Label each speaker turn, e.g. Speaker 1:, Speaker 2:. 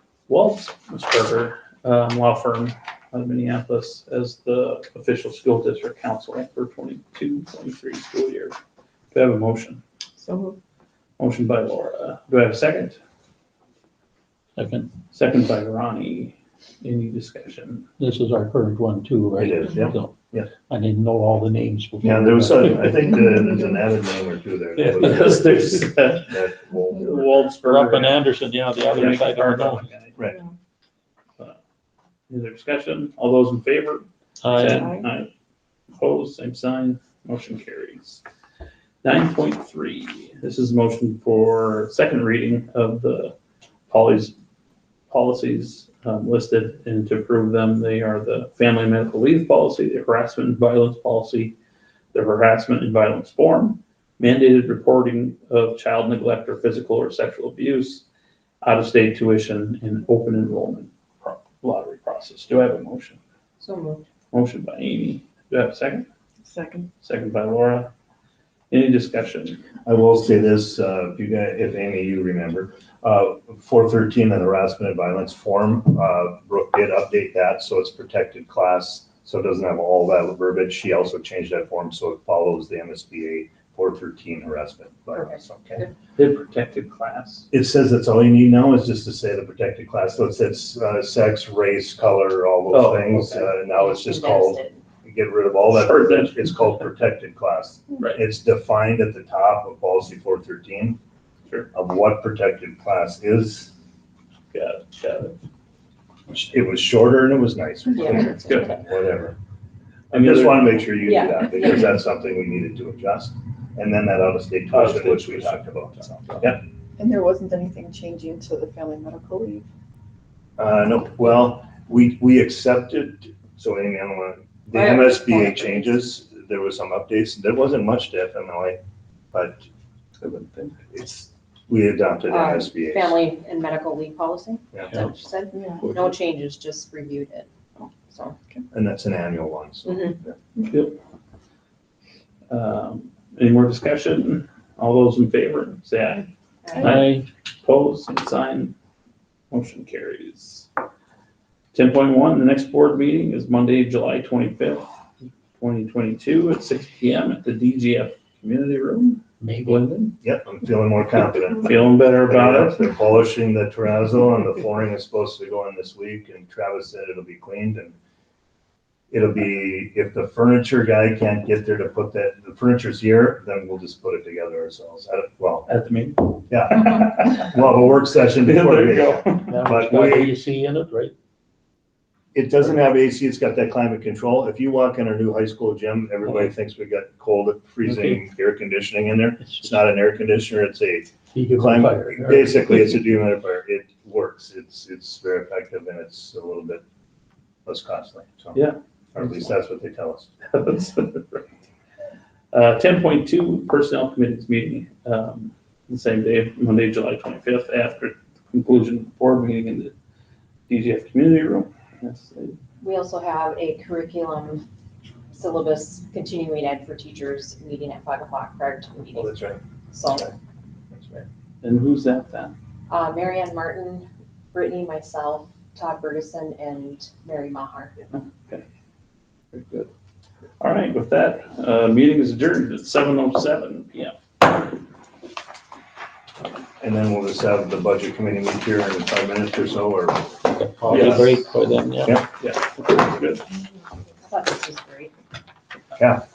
Speaker 1: Waltzberger um, Law Firm out of Minneapolis as the official school district council for 22, 23 school year. Do I have a motion?
Speaker 2: So moved.
Speaker 1: Motion by Laura. Do I have a second?
Speaker 3: Second,
Speaker 1: Second by Ronnie. Any discussion?
Speaker 3: this is our current one too, right?
Speaker 4: It is, yeah.
Speaker 3: So,
Speaker 4: Yes.
Speaker 3: I didn't know all the names. before.
Speaker 4: Yeah, there was, a- I think the- there's an added name or two there.
Speaker 1: Yeah, Because there's uh,
Speaker 4: That will-
Speaker 1: Waltzberger.
Speaker 3: Rupp and Anderson, yeah, the other side, I don't know.
Speaker 4: Right.
Speaker 1: Any other discussion? All those in favor?
Speaker 3: I,
Speaker 2: Aye.
Speaker 1: Aye. Opposed, same sign, motion carries. Nine point three, this is motion for second reading of the policies, policies um, listed and to approve them. They are the family medical leave policy, the harassment and violence policy, the harassment and violence form, mandated reporting of child neglect or physical or sexual abuse, out-of-state tuition, and open enrollment pro- lottery process. Do I have a motion?
Speaker 2: So moved.
Speaker 1: Motion by Amy. Do I have a second?
Speaker 2: Second.
Speaker 1: Second by Laura. Any discussion?
Speaker 4: I will say this, uh, if you guys, if Amy, you remember, uh, four thirteen and harassment and violence form, uh, Brooke did update that, so it's protected class. So it doesn't have all that verbiage. She also changed that form, so it follows the MSBA four thirteen harassment. violence, okay?
Speaker 1: Did protected class.
Speaker 4: It says that's all you need now is just to say the protected class. So it says, uh, sex, race, color, all
Speaker 1: Oh,
Speaker 4: those things.
Speaker 1: okay.
Speaker 4: Uh, now it's just
Speaker 2: And that's
Speaker 4: called,
Speaker 2: it.
Speaker 4: get rid of all that
Speaker 1: Sure, that's-
Speaker 4: verbiage. It's called protected class.
Speaker 1: Right.
Speaker 4: It's defined at the top of policy four thirteen.
Speaker 1: Sure.
Speaker 4: Of what protected class is.
Speaker 1: Got it, got it.
Speaker 4: It was shorter and it was nicer.
Speaker 2: Yeah, that's
Speaker 1: Good.
Speaker 4: Whatever. I
Speaker 1: Any
Speaker 4: just
Speaker 1: other-
Speaker 4: want to make sure you do
Speaker 2: Yeah.
Speaker 4: that because that's something we needed to adjust. And then that out-of-state tuition, which we talked about. Yep.
Speaker 2: And there wasn't anything changing to the family medical leave.
Speaker 4: Uh, no, well, we, we accepted, so Amy, I don't want, the
Speaker 2: I-
Speaker 4: MSBA changes, there was some updates. There wasn't much to FMLA, but it's, we adopted
Speaker 5: Um,
Speaker 4: MSBA.
Speaker 5: Family and medical leave policy,
Speaker 4: Yeah.
Speaker 5: is that what you said?
Speaker 2: Yeah.
Speaker 5: No changes, just reviewed it, so.
Speaker 4: And that's an annual one, so.
Speaker 5: Mhm.
Speaker 1: Um, Any more discussion? All those in favor, say aye.
Speaker 3: I,
Speaker 1: Opposed, same sign. Motion carries. Ten point one, the next board meeting is Monday, July twenty-fifth, twenty twenty-two at six P M at the D G F Community Room.
Speaker 3: maybe,
Speaker 1: Glendon,
Speaker 4: Yep, I'm feeling more confident.
Speaker 1: feeling better about it?
Speaker 4: They're polishing the terrazzo and the flooring is supposed to go in this week and Travis said it'll be cleaned and it'll be, if the furniture guy can't get there to put that, the furniture's here, then we'll just put it together ourselves. I don't- Well,
Speaker 1: At the meeting?
Speaker 4: yeah. We'll have a work session before the
Speaker 1: There you
Speaker 4: meeting.
Speaker 1: go.
Speaker 3: that
Speaker 4: But
Speaker 3: was got
Speaker 4: we-
Speaker 3: AC in it, right?
Speaker 4: It doesn't have AC, it's got that climate control. If you walk in our new high school gym, everybody thinks we got cold, freezing air conditioning in there. It's not an air conditioner, it's a Climate,
Speaker 3: Dehumidifier.
Speaker 4: basically, it's a dehumidifier. It works. It's, it's very effective and it's a little bit less costly, so.
Speaker 1: Yeah.
Speaker 4: Or at least that's what they tell us.
Speaker 1: Uh, ten point two, personnel committee's meeting, um, the same day, Monday, July twenty-fifth, after conclusion of the board meeting in the DGF community room. Yes, I-
Speaker 5: We also have a curriculum syllabus continuing ed for teachers meeting at five o'clock prior to the
Speaker 4: Oh,
Speaker 5: meeting.
Speaker 4: that's right.
Speaker 5: So,
Speaker 4: That's right.
Speaker 1: And who's that then?
Speaker 5: uh, Mary Ann Martin, Brittany, myself, Todd Bergeson, and Mary Maher.
Speaker 1: Very good. All right, with that, uh, meeting is adjourned at seven oh seven P M.
Speaker 4: And then we'll just have the budget committee meet here in five minutes or so, or
Speaker 3: Coffee
Speaker 1: Yes.
Speaker 3: break for them, yeah.
Speaker 1: Yeah, good.
Speaker 5: I thought this was great.